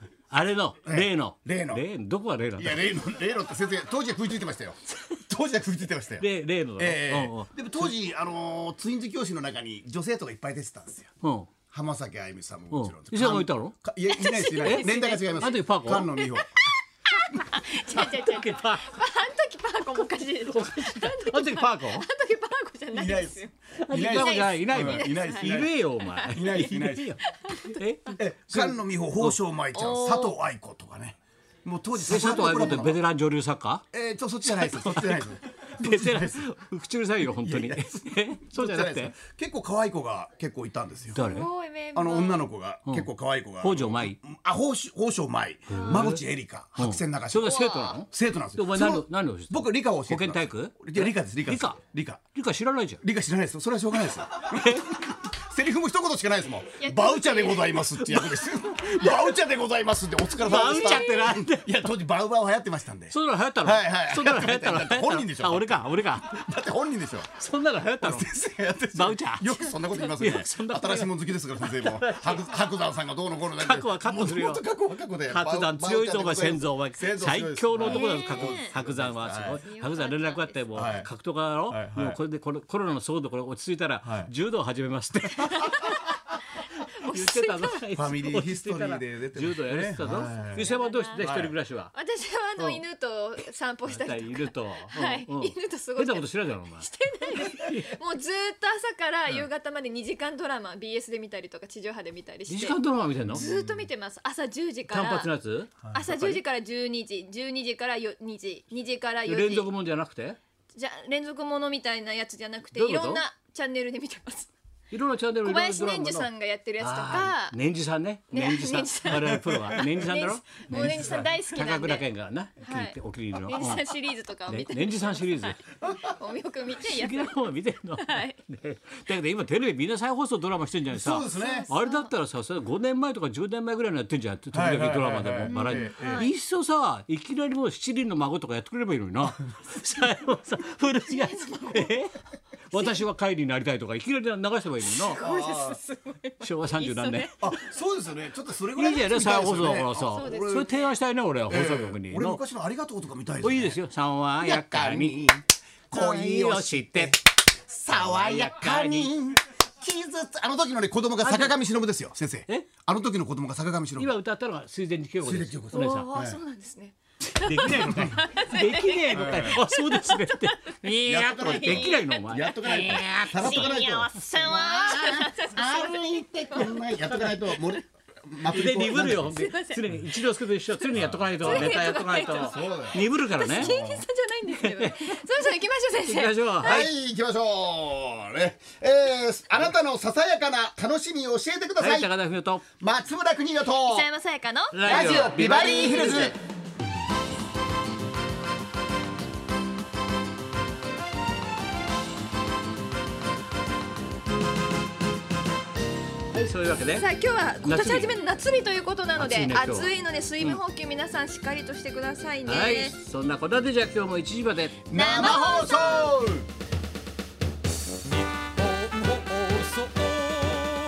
あれの例の例のどこが例なんいだや例の例のって先生当時は食いついてましたよ当時は食いついてましたよ例例のだええうんうんでも当時、あのーツインズ教師の中に女性とかいっぱい出てたんですようん浜崎あゆみさんももちろんうん伊勢山もいたのかいやいないですいないです年代が違いますあの時パーコ菅野 美穂違う違う違う時パーあの時パーコもおかしいですあのあの時パーコあの時パーコじゃないで すよいないですいないいないいいないですいねえよお前いないですいないですよええ菅野美穂宝生舞ちゃん佐藤愛子とかねもう当時で佐藤愛子ってベテラン女流作家えー、とそっちじゃないですそっちじゃないです ベテラン口うるさいよ本当にいやいやえそうじゃなくてです結構可愛い子が結構いたんですよ誰ごいメンバーあの女の子が結構可愛い子が北条舞あ宝生宝生舞馬淵エリカ白線中それが島生徒なの生徒なんですでよお前そ何のの何の教えてたの僕理科を教えてたんです保健体育いや理科です理科です理科理科理科知らないじゃん理科知らないですよそれはしょうがな いですよセリフも一言しかないですもやんバウチャでございますって役ですよバウチャでございますってお疲れ様でしたバウチャってなんだよいや当時バウバウ流行ってましたんでそんなの流行ったのはいはいそんなの流行ったのだって 本人でしょあ俺か俺かだって本人でしょそんなの流行 ったの先生やってるバウチャよくそんなこと言いますよいねやそんなこと新しいもん好きですから先 生も白白山さんがどうのこうのだ過去はカットするよもともと過去は過去で白山強いぞお前先祖お前最強の男だぞね白え白山はすごい白山連絡あってもうはい格闘家だろはいはいもうこれでこのコロナの騒動これ落ち着いたらはい柔道始めますって言って たぞファミリーヒストリーで出てまし柔たね道やれてたぞはい湯山どうして一人暮らしは私はあのうん犬と散歩した絶対りいとるとかはいうんうん犬と過ご変しなたこりと知らんじゃんお前もうずーっと朝から夕方まで2時間ドラマ BS で見たりとか地上波で見たり2し時て間ドラマ見てんのずーっと見てます朝10時か単ら発のやつ朝10時から12時12時からよ2時2時から4連時続もんじゃなくてじゃ連続ものみたいなやつじゃなくてどういういことろんなチャンネルで見てますいろんなチャンネル小いろんな林ドラマ年の次さんがやってるやつとあかー年次さんねね年次さん 年次さん我々プロは年次さんだろ年もう年次さん大好きなんで高倉健がなはいお気に入りの年次さうんんシリーズとかを見てね年次さんシリーズはいおよく見てや好っきなもん見てんのはいねだけど今テレビみんな再放送ドラマしてんじゃないさそうですねあれだったらさそれ5年前とか10年前ぐらいのやってんじゃん時はいは々いはいドラマでもバラエティいっそさいきなりもう七輪の孫とかやってくればいいのにな最後さ古いやつえ私は帰りになりたいとかいきなり流せばいいのにな昭和三十何年あそうですよねちょっとそれぐらいいいじゃない再放送だからさそうそでれす提案したいね俺は放送局に俺の昔のありがとうとか見たいおいいですよよ三話やかに恋をして爽やかに傷つあの時のね子供が坂上忍ですよ先生えあの時の子供が坂上忍今歌ったのが水前寺京子です水前お姉さんおーそうなんですねできないのかいできねえのかいあそうですねっていややっとかないとできないのお前やっとかないとさらっとかないとせは歩いてこないやっとかないともれまで鈍るよほんですいません常に一之輔と一緒常にやっとかないとネタやっとかないとそうだよ鈍るからね芸人さんじゃないんですけ どそろそろ行きまし行ょう先きま生しょうははいい、行きましょう。ね、えー、あなたのささやかな楽しみを教えてくだはさいい。高田文夫と松村邦洋と。磯山さやかのラジオビバリーヒルズ。はいそういうわけでさあ今日は今年初めの夏日ということなので暑い暑い,、ね今日はので水分補給皆さんしっかりとしてくださいね、はいそんなこんなでじゃあ今日も1時まで生放送。